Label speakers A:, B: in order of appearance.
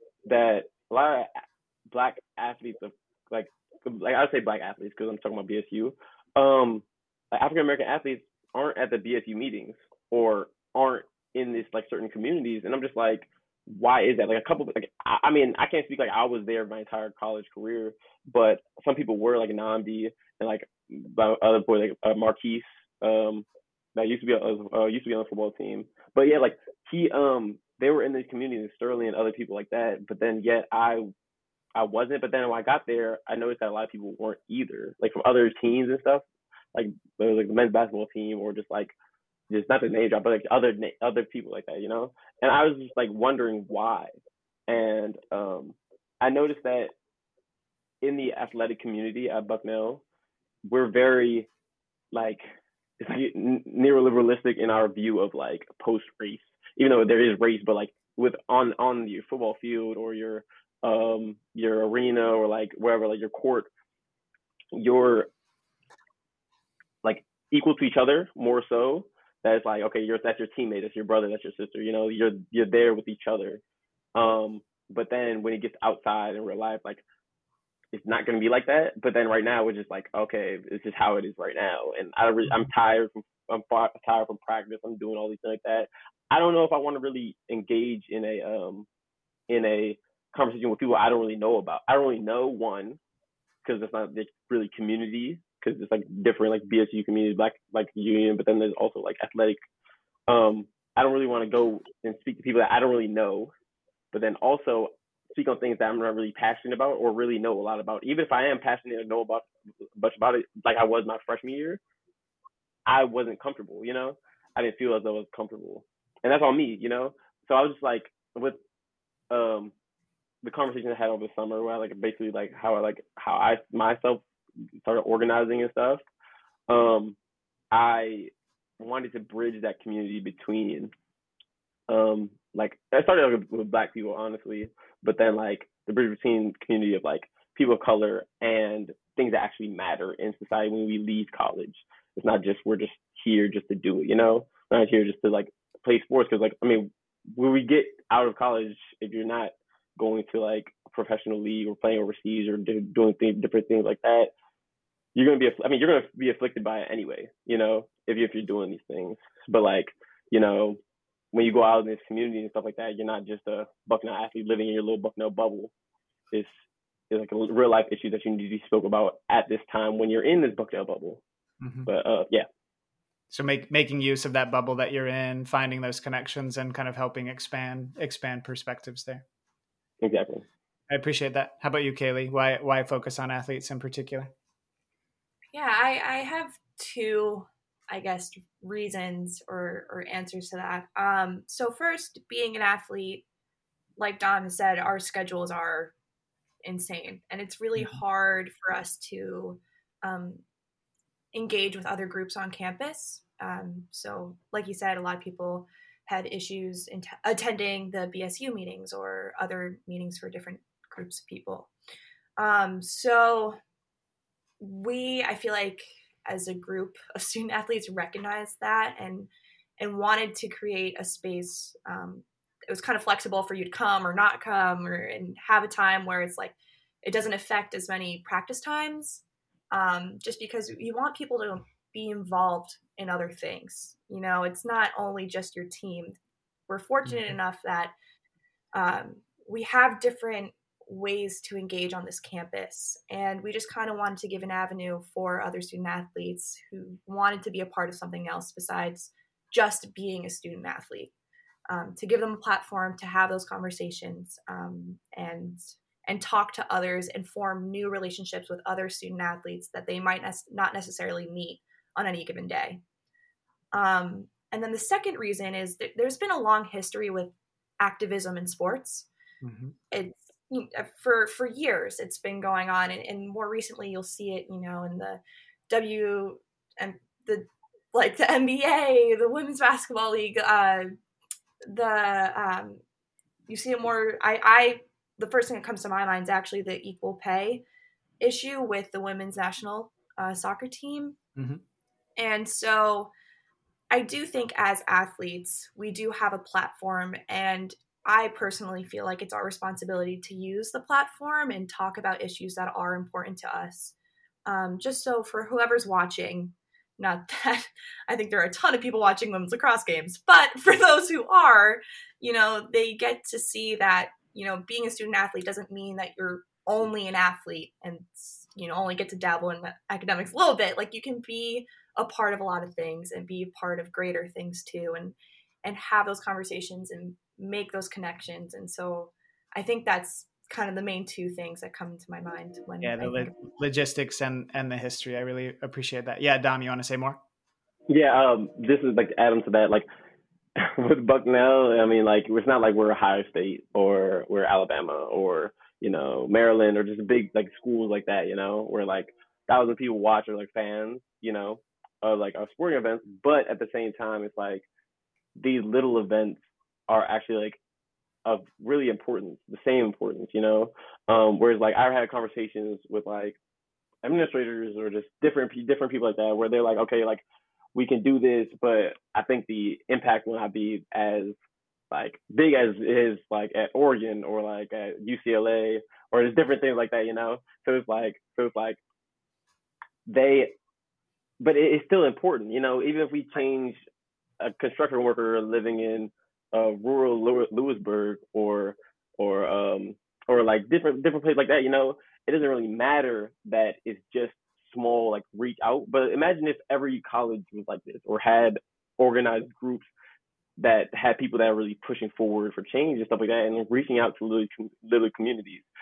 A: that a lot of black athletes of like like I would say black athletes because I'm talking about BSU. Um, African American athletes aren't at the BSU meetings or aren't in this like certain communities, and I'm just like, why is that? Like a couple, like I, I mean, I can't speak like I was there my entire college career, but some people were like Nnamdi and like other boy like uh, Marquise, um, that used to be uh, uh, used to be on the football team. But yeah, like he um they were in the community, Sterling and other people like that. But then yet I I wasn't. But then when I got there, I noticed that a lot of people weren't either, like from other teams and stuff, like like the men's basketball team or just like just not the name drop, but like other other people like that, you know. And I was just like wondering why. And um, I noticed that in the athletic community at Bucknell, we're very like like neoliberalistic in our view of like post race, even though there is race, but like with on on your football field or your um your arena or like wherever like your court, you're like equal to each other more so that it's like okay you're that's your teammate that's your brother that's your sister you know you're you're there with each other. Um but then when it gets outside in real life like it's not going to be like that. But then right now we're just like okay this is how it is right now. And i re- i'm tired from i'm far, tired from practice. I'm doing all these things like that. I don't know if i want to really engage in a um in a conversation with people i don't really know about. I don't really know one because it's not really community because it's like different like BSU community, black like union, but then there's also like athletic. Um, I don't really want to go and speak to people that I don't really know, but then also speak on things that I'm not really passionate about or really know a lot about. Even if I am passionate and know about much about it, like I was my freshman year, I wasn't comfortable. You know, I didn't feel as though I was comfortable, and that's on me. You know, so I was just like with um the conversation I had over the summer, where I like basically like how I like how I myself started organizing and stuff, um, I wanted to bridge that community between, um, like I started with, with black people honestly, but then like the bridge between community of like people of color and things that actually matter in society when we leave college. It's not just we're just here just to do it, you know. We're not here just to like play sports because like I mean, when we get out of college, if you're not going to like professional league or playing overseas or do, doing different things like that, you're gonna be I mean you're gonna be afflicted by it anyway, you know, if you if you're doing these things. But like, you know, when you go out in this community and stuff like that, you're not just a Bucknell athlete living in your little Bucknell bubble. It's it's like a real life issue that you need to be spoke about at this time when you're in this Bucknell bubble. Mm-hmm. But uh, yeah.
B: So make making use of that bubble that you're in, finding those connections, and kind of helping expand expand perspectives there.
A: Exactly.
B: I appreciate that. How about you, Kaylee? Why why focus on athletes in particular?
C: Yeah, I, I have two, I guess, reasons or, or answers to that. Um, so, first, being an athlete, like Dom said, our schedules are insane. And it's really mm-hmm. hard for us to um, engage with other groups on campus. Um, so, like you said, a lot of people had issues in t- attending the BSU meetings or other meetings for different groups of people. Um, so, we i feel like as a group of student athletes recognized that and and wanted to create a space um, it was kind of flexible for you to come or not come or and have a time where it's like it doesn't affect as many practice times um, just because you want people to be involved in other things you know it's not only just your team we're fortunate mm-hmm. enough that um, we have different ways to engage on this campus. And we just kind of wanted to give an avenue for other student athletes who wanted to be a part of something else besides just being a student athlete. Um, to give them a platform to have those conversations um, and and talk to others and form new relationships with other student athletes that they might ne- not necessarily meet on any given day. Um, and then the second reason is there's been a long history with activism in sports. Mm-hmm. It's uh, for for years it's been going on and, and, more recently you'll see it you know in the w and the like the nba the women's basketball league uh the um you see it more i i the first thing that comes to my mind is actually the equal pay issue with the women's national uh, soccer team mm-hmm. and so i do think as athletes we do have a platform and I personally feel like it's our responsibility to use the platform and talk about issues that are important to us. Um, just so for whoever's watching, Not that I think there are a ton of people watching women's lacrosse games, but for those who are, you know, they get to see that, you know, being a student athlete doesn't mean that you're only an athlete and, you know, only get to dabble in academics a little bit. Like you can be a part of a lot of things and be part of greater things too and and have those conversations and make those connections. And so I think that's kind of the main two things that come to my mind when
B: yeah the lo- logistics and and the history i really appreciate that yeah dom you want to say more
A: yeah um this is like add on to that like with bucknell i mean like it's not like we're ohio state or we're alabama or you know maryland or just big like schools like that you know where like thousands of people watch or like fans you know of like our sporting events but at the same time it's like these little events are actually like of really importance, the same importance, you know. Um, whereas like I've had conversations with like administrators or just different different people like that where they're like, okay, like we can do this, but I think the impact will not be as like big as is like at Oregon or like at UCLA or just different things like that, you know. So it's like so it's like they, but it's still important, you know. Even if we change a construction worker living in uh, rural Lewisburg or or um or like different different places like that, you know, it doesn't really matter that it's just small like reach out. But imagine if every college was like this or had organized groups that had people that are really pushing forward for change and stuff like that and reaching out to little, little communities.